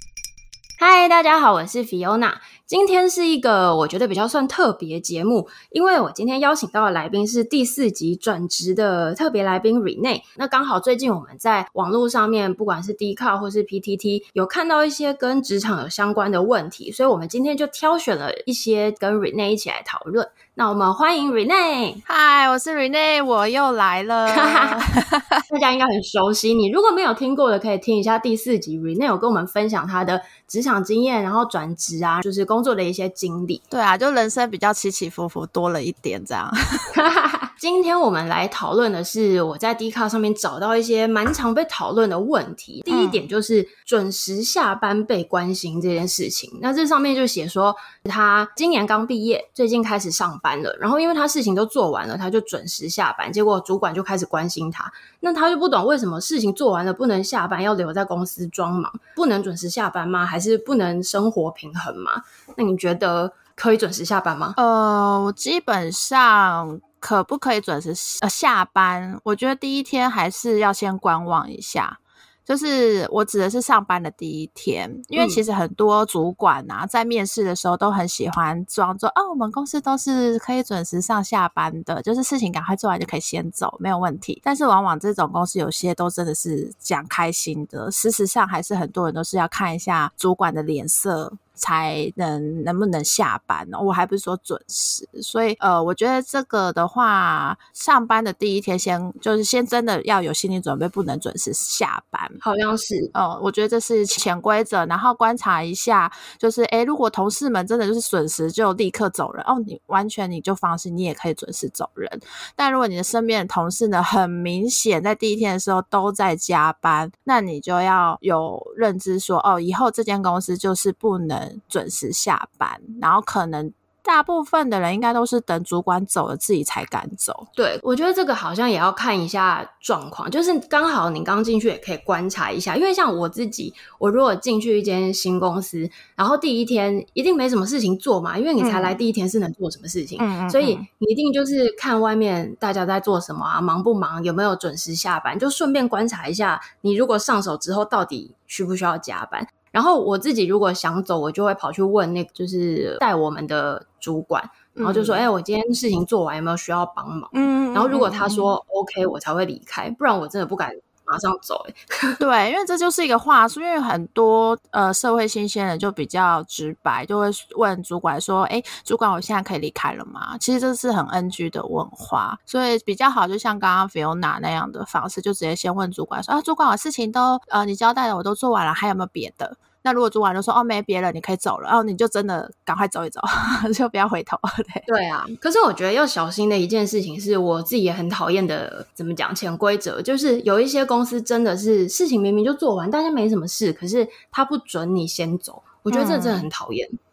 嗨，大家好，我是 Fiona。今天是一个我觉得比较算特别节目，因为我今天邀请到的来宾是第四集转职的特别来宾 Renee。那刚好最近我们在网络上面，不管是 Dcard 或是 PTT，有看到一些跟职场有相关的问题，所以我们今天就挑选了一些跟 Renee 一起来讨论。那我们欢迎 Renee。嗨，我是 Renee，我又来了。大家应该很熟悉你，如果没有听过的，可以听一下第四集 Renee 有跟我们分享他的职场经验，然后转职啊，就是工作的一些经历。对啊，就人生比较起起伏伏多了一点这样。今天我们来讨论的是我在 Dcard 上面找到一些蛮常被讨论的问题。第一点就是准时下班被关心这件事情。嗯、那这上面就写说他今年刚毕业，最近开始上班了，然后因为他事情都做完了，他就准时下班，结果主管就开始关心他。那他就不懂为什么事情做完了不能下班，要留在公司装忙，不能准时下班吗？还是不能生活平衡吗？那你觉得可以准时下班吗？呃，我基本上可不可以准时呃下班？我觉得第一天还是要先观望一下。就是我指的是上班的第一天，因为其实很多主管啊，在面试的时候都很喜欢装作哦，我们公司都是可以准时上下班的，就是事情赶快做完就可以先走，没有问题。但是往往这种公司有些都真的是讲开心的，事实上还是很多人都是要看一下主管的脸色。才能能不能下班呢？我还不是说准时，所以呃，我觉得这个的话，上班的第一天先就是先真的要有心理准备，不能准时下班。好像是哦、呃，我觉得这是潜规则。然后观察一下，就是诶，如果同事们真的就是准时就立刻走人哦，你完全你就放心，你也可以准时走人。但如果你的身边的同事呢，很明显在第一天的时候都在加班，那你就要有认知说哦，以后这间公司就是不能。准时下班，然后可能大部分的人应该都是等主管走了自己才敢走。对，我觉得这个好像也要看一下状况，就是刚好你刚进去也可以观察一下，因为像我自己，我如果进去一间新公司，然后第一天一定没什么事情做嘛，因为你才来第一天是能做什么事情，嗯，所以你一定就是看外面大家在做什么啊，忙不忙，有没有准时下班，就顺便观察一下，你如果上手之后到底需不需要加班。然后我自己如果想走，我就会跑去问那个就是带我们的主管，然后就说：“哎、嗯，我今天事情做完，有没有需要帮忙？”嗯，然后如果他说 OK，我才会离开，不然我真的不敢马上走。哎，对，因为这就是一个话术，因为很多呃社会新鲜人就比较直白，就会问主管说：“哎，主管，我现在可以离开了吗？”其实这是很 NG 的问话，所以比较好，就像刚刚 Fiona 那样的方式，就直接先问主管说：“啊，主管，我事情都呃你交代的我都做完了，还有没有别的？”那如果主管就说哦，没别人，你可以走了，然后你就真的赶快走一走，就不要回头。对对啊，可是我觉得要小心的一件事情是我自己也很讨厌的，怎么讲潜规则，就是有一些公司真的是事情明明就做完，大家没什么事，可是他不准你先走，我觉得这真的很讨厌。嗯